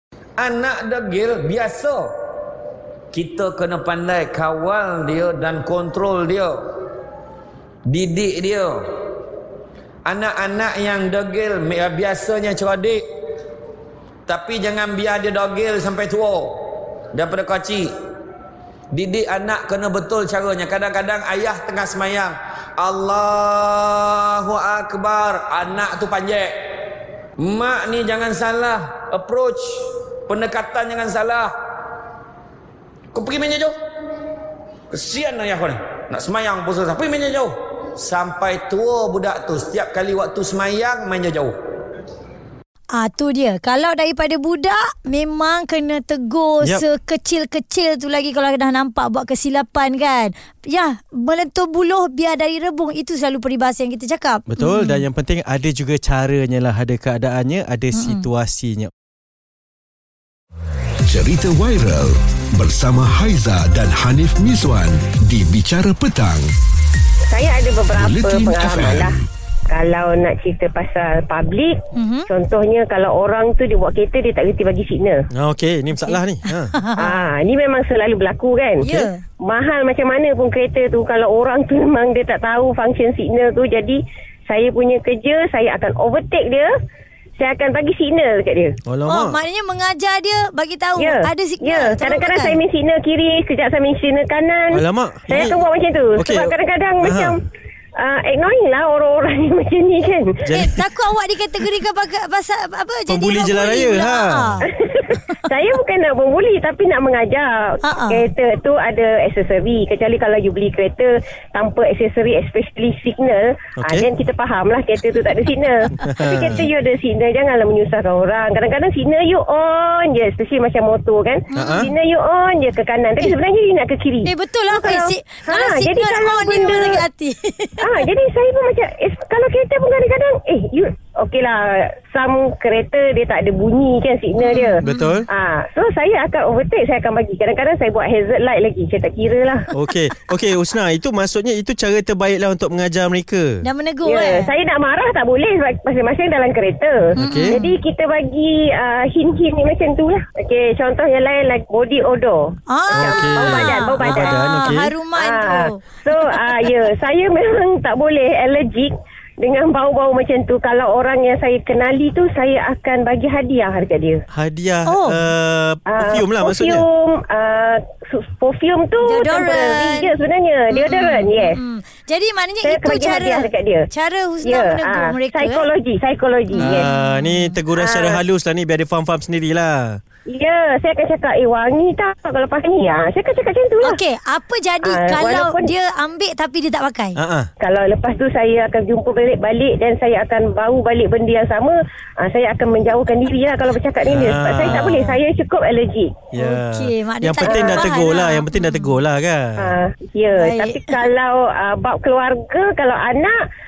Anak degil biasa. Kita kena pandai kawal dia dan kontrol dia. Didik dia. Anak-anak yang degil mi- biasanya cerdik. Tapi jangan biar dia degil sampai tua. Daripada kecil. Didik anak kena betul caranya. Kadang-kadang ayah tengah semayang. Allahu Akbar. Anak tu panjat. Mak ni jangan salah. Approach. Pendekatan jangan salah. Kau pergi main jauh. Kesian ayah kau ni. Nak semayang pun susah. Pergi main jauh. Sampai tua budak tu. Setiap kali waktu semayang main jauh. Ah tu dia. Kalau daripada budak memang kena tegur yep. Yap. sekecil-kecil tu lagi kalau dah nampak buat kesilapan kan. Ya, melentur buluh biar dari rebung itu selalu peribahasa yang kita cakap. Betul Hmm. Dan yang penting Ada juga caranya lah Ada keadaannya Ada situasinya Cerita viral bersama Haiza dan Hanif Mizwan di Bicara Petang. Saya ada beberapa Bulletin pengalaman FM. lah. Kalau nak cerita pasal public, Mhm. mm-hmm. contohnya kalau orang tu dia buat kereta dia tak kerti bagi signal. ah, Okey Ni masalah ni ha. Ah, ni memang selalu berlaku kan? Okey. Ya. Mahal macam mana pun kereta tu kalau orang tu memang dia tak tahu function signal tu jadi saya punya kerja saya akan overtake dia, saya akan bagi signal dekat dia. Oh, Alamak maknanya mengajar dia bagi tahu Oh, ada signal. Ya, kadang-kadang saya minta main signal kiri, sekejap saya main signal kanan. Alamak, ini- Saya akan buat macam tu. Okey. Okay. Sebab kadang-kadang Aha. macam uh, annoying lah orang-orang yang macam ni kan. Eh, Jadi- takut awak dikategorikan pakai- pasal apa jadi Pembuli orang jalan bully raya, pula. Ah. ha. saya bukan nak membuli tapi nak mengajar. Ha-ha. Kereta tu ada aksesori. Kecuali kalau you beli kereta tanpa aksesori especially signal, okay. Okey. then kita faham lah kereta tu tak ada signal. tapi kereta you ada signal, janganlah menyusahkan orang. Kadang-kadang signal you on je, especially macam motor kan. Ha-ha. Signal you on je ke kanan. Tapi sebenarnya you nak ke kiri. Eh betul lah. So, Eh, si, kalau Ha, jadi signal kalau on ni memang benda- sakit hati. ah, jadi saya pun macam eh, kalau kereta pun kadang-kadang eh you okey lah some kereta dia tak ada bunyi kan signal dia. Betul. Ah, so saya akan overtake saya akan bagi. Kadang-kadang saya buat hazard light lagi saya tak kira lah. Okey, okey Usna, itu maksudnya itu cara terbaiklah untuk mengajar mereka. Dah menegur Ya, yeah, eh. saya nak marah tak boleh sebab masing-masing dalam kereta. Okey. Jadi kita bagi uh, hint-hint ni macam tu lah. Okey, contoh yang lain like body odor. Ah, Okey. Bau badan, bau badan. Bau badan, okey. Haruman Ah, tu. So ah ya, yeah, saya memang tak boleh allergic dengan bau-bau macam tu. Kalau orang yang saya kenali tu saya akan bagi hadiah dekat dia. Hadiah Oh. oh. uh, Ah, perfume lah maksudnya. Perfume, uh, perfume tu Deodorant. temporary je sebenarnya. Deodorant, yes. Hmm. Jadi maknanya Saya itu akan bagi cara hadiah dekat dia. cara Husna Ya, menegur ah, mereka. eh. Psikologi, psikologi, yes. Ah, ni teguran secara halus lah ni biar dia faham-faham sendirilah. Ya, saya akan cakap, eh wangi tak kalau pakai ni? Ha, saya akan cakap macam tu lah. Okey, apa jadi Ah, kalau walaupun- dia ambil tapi dia tak pakai? Ha ah. Kalau lepas tu saya akan jumpa balik-balik dan saya akan bau balik benda yang sama, ha, saya akan menjauhkan diri lah kalau bercakap ni. Ah. Ah. Sebab saya tak boleh, saya cukup alergik. Ya. Okey, mak dia yang tak penting dah tahan tegur lah. lah. Yang penting dah tegur lah kan. Ah, ya, Baik. tapi kalau uh, bab keluarga, kalau anak,